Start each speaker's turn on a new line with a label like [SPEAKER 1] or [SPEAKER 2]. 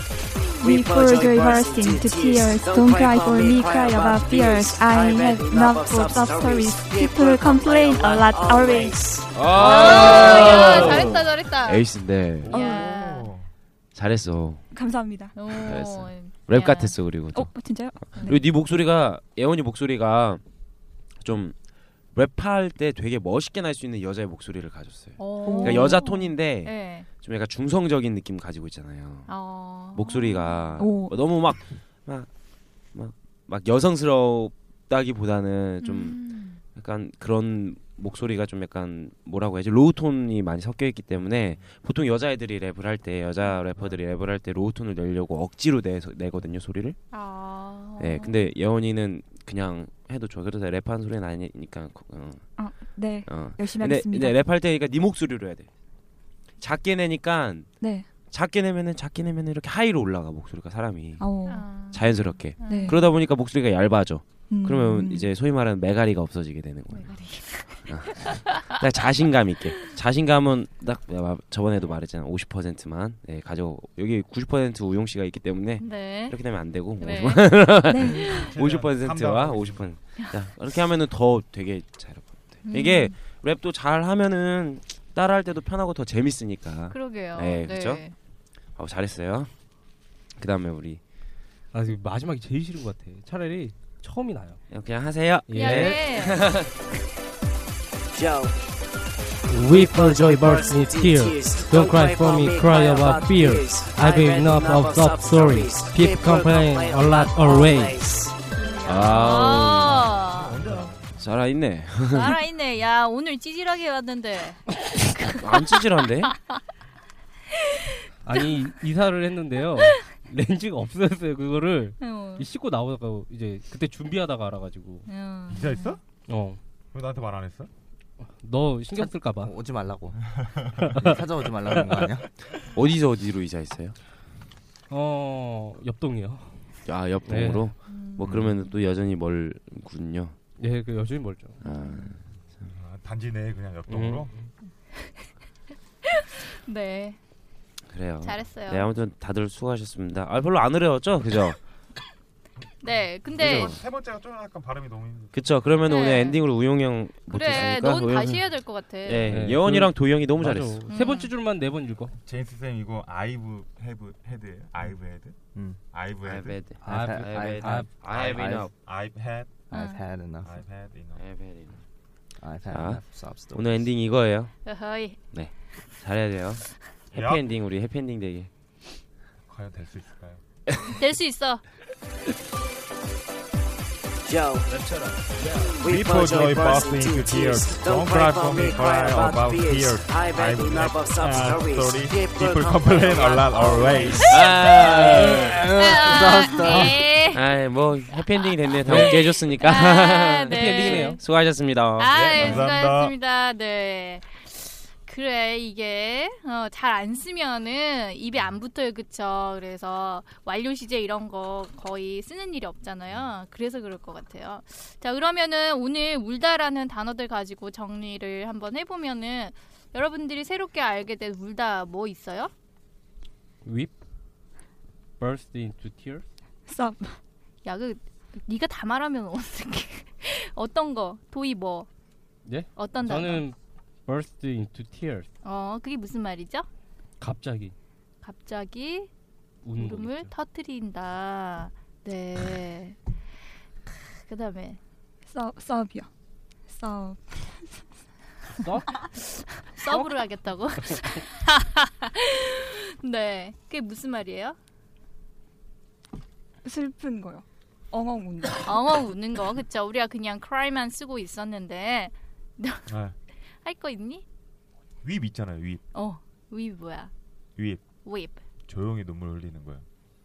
[SPEAKER 1] We purge your burst into tears. Don't cry for me, cry about fears. I have enough of soft stories. People complain a lot always.
[SPEAKER 2] 어. 야, 잘했다, 잘했다.
[SPEAKER 3] 아. 에이스인데
[SPEAKER 2] 야.
[SPEAKER 3] 잘했어.
[SPEAKER 1] 감사합니다.
[SPEAKER 2] 오,
[SPEAKER 3] 잘했어. 랩
[SPEAKER 2] 야.
[SPEAKER 3] 같았어 그리고 또.
[SPEAKER 1] 어 진짜요?
[SPEAKER 3] 그리고 네 목소리가 예원이 목소리가 좀 랩할 때 되게 멋있게 날 수 있는 여자의 목소리를 가졌어요.
[SPEAKER 2] 오.
[SPEAKER 3] 그러니까 여자 톤인데
[SPEAKER 2] 네.
[SPEAKER 3] 좀 약간 중성적인 느낌 가지고 있잖아요.
[SPEAKER 2] 어.
[SPEAKER 3] 목소리가
[SPEAKER 1] 오.
[SPEAKER 3] 너무 막 막 막 막 여성스럽다기보다는 좀
[SPEAKER 2] 음.
[SPEAKER 3] 약간 그런 목소리가 좀 약간 뭐라고 해야지 로우 톤이 많이 섞여 있기 때문에 보통 여자애들이 랩을 할 때 여자 래퍼들이 랩을 할 때 로우 톤을 내려고 억지로 내, 내거든요 소리를.
[SPEAKER 1] 어.
[SPEAKER 2] 아.
[SPEAKER 3] 네, 근데 예원이는 그냥 해도 좋아. 그래서 랩하는 소리는 아니니까. 어,
[SPEAKER 1] 아, 네.
[SPEAKER 3] 어.
[SPEAKER 1] 열심히
[SPEAKER 3] 근데,
[SPEAKER 1] 하겠습니다.
[SPEAKER 3] 근데 랩할 때니까 네 목소리로 해야 돼. 작게 내니까
[SPEAKER 1] 네.
[SPEAKER 3] 작게 내면은 작게 내면은 이렇게 하이로 올라가 목소리가 사람이
[SPEAKER 1] 아오. 어,
[SPEAKER 2] 아.
[SPEAKER 3] 자연스럽게.
[SPEAKER 1] 네.
[SPEAKER 3] 그러다 보니까 목소리가 얇아져.
[SPEAKER 1] 음.
[SPEAKER 3] 그러면 이제 소위 말하는 메가리가 없어지게 되는 거예요. 어.
[SPEAKER 2] 메가리.
[SPEAKER 3] 딱 자신감 있게. 자신감은 딱 내가 말- 저번에도 말했잖아. 50%만 네, 가져. 여기 90% 우용 씨가 있기 때문에
[SPEAKER 2] 네.
[SPEAKER 3] 이렇게 되면 안 되고
[SPEAKER 2] 네.
[SPEAKER 3] 50%와 50%. 자, 이렇게 하면은 더 되게 잘할 것 같아.
[SPEAKER 2] 음.
[SPEAKER 3] 이게 랩도 잘 하면은 따라할 때도 편하고 더 재밌으니까.
[SPEAKER 2] 그러게요.
[SPEAKER 3] 네, 그쵸? 어, 잘했어요. 그다음에 우리
[SPEAKER 4] 아, 지금 마지막이 제일 싫은 것 같아. 차라리 처음이 나요.
[SPEAKER 3] 그냥 하세요.
[SPEAKER 2] 야, 네.
[SPEAKER 5] Joe.
[SPEAKER 4] Weep for joy, burst in tears.
[SPEAKER 5] tears.
[SPEAKER 4] Don't cry for me, cry about fears. I've enough of sob stories. People complain a lot always.
[SPEAKER 3] 아,
[SPEAKER 2] 아.
[SPEAKER 3] 살아 있네.
[SPEAKER 2] 살아있네. 야, 오늘 찌질하게 왔는데.
[SPEAKER 3] 안 찌질한데?
[SPEAKER 4] 아니 이사를 했는데요. 렌즈가 없어졌어요. 그거를
[SPEAKER 2] 어.
[SPEAKER 4] 이 씻고 나오다가 이제 그때 준비하다가 알아가지고.
[SPEAKER 2] 어.
[SPEAKER 6] 이자 있어?
[SPEAKER 4] 어.
[SPEAKER 6] 왜 나한테 말 안 했어?
[SPEAKER 4] 너 신경
[SPEAKER 6] 어?
[SPEAKER 4] 쓸까봐.
[SPEAKER 7] 오지 말라고. 찾아오지 말라는 거 아니야?
[SPEAKER 3] 어디서 어디로 이사했어요?
[SPEAKER 4] 어 옆동이요.
[SPEAKER 3] 아, 옆동으로.
[SPEAKER 2] 음.
[SPEAKER 3] 뭐 그러면 또 여전히 멀군요.
[SPEAKER 4] 예, 그 여전히 멀죠.
[SPEAKER 3] 아,
[SPEAKER 6] 아, 단지 내 그냥 옆동으로.
[SPEAKER 2] 네.
[SPEAKER 3] 그래요.
[SPEAKER 2] 잘했어요.
[SPEAKER 3] 네, 아무튼 다들 수고하셨습니다. 아, 별로 안 어려웠죠? 그죠?
[SPEAKER 2] 네, 근데
[SPEAKER 6] 세, 번- 세 번째가 좀 약간 발음이 너무 힘-
[SPEAKER 3] 그쵸. 그러면
[SPEAKER 2] 네.
[SPEAKER 3] 오늘 엔딩으로 우용이 형
[SPEAKER 2] 그래,
[SPEAKER 3] 못했으니까.
[SPEAKER 2] 넌
[SPEAKER 3] 우용이
[SPEAKER 2] 다시
[SPEAKER 3] 형-
[SPEAKER 2] 해야 될 것 같아.
[SPEAKER 3] 예,
[SPEAKER 4] 네,
[SPEAKER 3] 예원이랑
[SPEAKER 4] 그-
[SPEAKER 3] 도이 형이 너무
[SPEAKER 4] 맞아.
[SPEAKER 3] 잘했어.
[SPEAKER 4] 세
[SPEAKER 2] 음.
[SPEAKER 4] 번째 줄만 네 번 읽어.
[SPEAKER 6] 제임스 쌤 이거 아이브 헤브 헤드예요? 아이브 헤드?
[SPEAKER 7] 음.
[SPEAKER 6] 아이브 그, 아, 헤드?
[SPEAKER 3] had,
[SPEAKER 4] I've-
[SPEAKER 7] I've-
[SPEAKER 4] I've-
[SPEAKER 3] I have
[SPEAKER 7] I've-
[SPEAKER 3] enough.
[SPEAKER 6] 아이브 헤드? 네.
[SPEAKER 7] I've had 아, enough.
[SPEAKER 6] 아이브 헤드 이거.
[SPEAKER 3] I've had enough.
[SPEAKER 7] I've
[SPEAKER 3] 자,
[SPEAKER 7] had enough sob stories.
[SPEAKER 3] 아. 오늘 엔딩 이거예요.
[SPEAKER 2] 어허이.
[SPEAKER 3] 잘해야 돼요.
[SPEAKER 6] 야.
[SPEAKER 3] 해피 엔딩 우리 해피 엔딩 되게.
[SPEAKER 6] 과연 될 수 있을까요?
[SPEAKER 2] 될 수 있어.
[SPEAKER 5] Joe.
[SPEAKER 6] We put joy burst into tears. Don't cry for me, cry about fears.
[SPEAKER 5] I bet
[SPEAKER 6] I've
[SPEAKER 5] enough of sob
[SPEAKER 6] had
[SPEAKER 5] stories.
[SPEAKER 6] uh, stories. 아, People complain a lot always.
[SPEAKER 3] 아,
[SPEAKER 7] 아,
[SPEAKER 2] 네.
[SPEAKER 3] 아, 뭐 해피 엔딩이 됐네. 다 웃게 해줬으니까.
[SPEAKER 2] 아, 네.
[SPEAKER 4] 해피 엔딩이네요.
[SPEAKER 3] 수고하셨습니다.
[SPEAKER 2] 아,
[SPEAKER 6] 네, 감사합니다.
[SPEAKER 2] 수고하셨습니다. 네. 그래 이게 어, 잘 안 쓰면은 입에 안 붙어요, 그쵸? 그래서 완료 시제 이런 거 거의 쓰는 일이 없잖아요. 그래서 그럴 것 같아요. 자, 그러면은 오늘 울다라는 단어들 가지고 정리를 한번 해보면은 여러분들이 새롭게 알게 된 울다 뭐 있어요?
[SPEAKER 4] Weep, burst into tears.
[SPEAKER 1] sob.
[SPEAKER 2] 야, 그 네가 다 말하면 어떻게? 어떤 거? 도이 뭐?
[SPEAKER 4] 예?
[SPEAKER 2] 어떤 단어?
[SPEAKER 4] 저는 burst into tears.
[SPEAKER 2] 어, 그게 무슨 말이죠?
[SPEAKER 4] 갑자기
[SPEAKER 2] 갑자기
[SPEAKER 4] 우는
[SPEAKER 2] 울음을
[SPEAKER 4] 거겠죠.
[SPEAKER 2] 터트린다. 네. 크, 그다음에
[SPEAKER 4] 어?
[SPEAKER 1] sob. sob이요. sob.
[SPEAKER 4] 써?
[SPEAKER 2] 서브를 하겠다고. 네. 그게 무슨 말이에요?
[SPEAKER 1] 슬픈 거요. 엉엉 운다.
[SPEAKER 2] 엉엉 우는 거. 그쵸 우리가 그냥 cry만 쓰고 있었는데
[SPEAKER 6] 아,
[SPEAKER 2] 할 거 있니?
[SPEAKER 6] 윕 있잖아요. 윕.
[SPEAKER 2] 어. 위 뭐야?
[SPEAKER 6] 윕.
[SPEAKER 2] 윕.
[SPEAKER 6] 조용히 눈물 흘리는 거예요.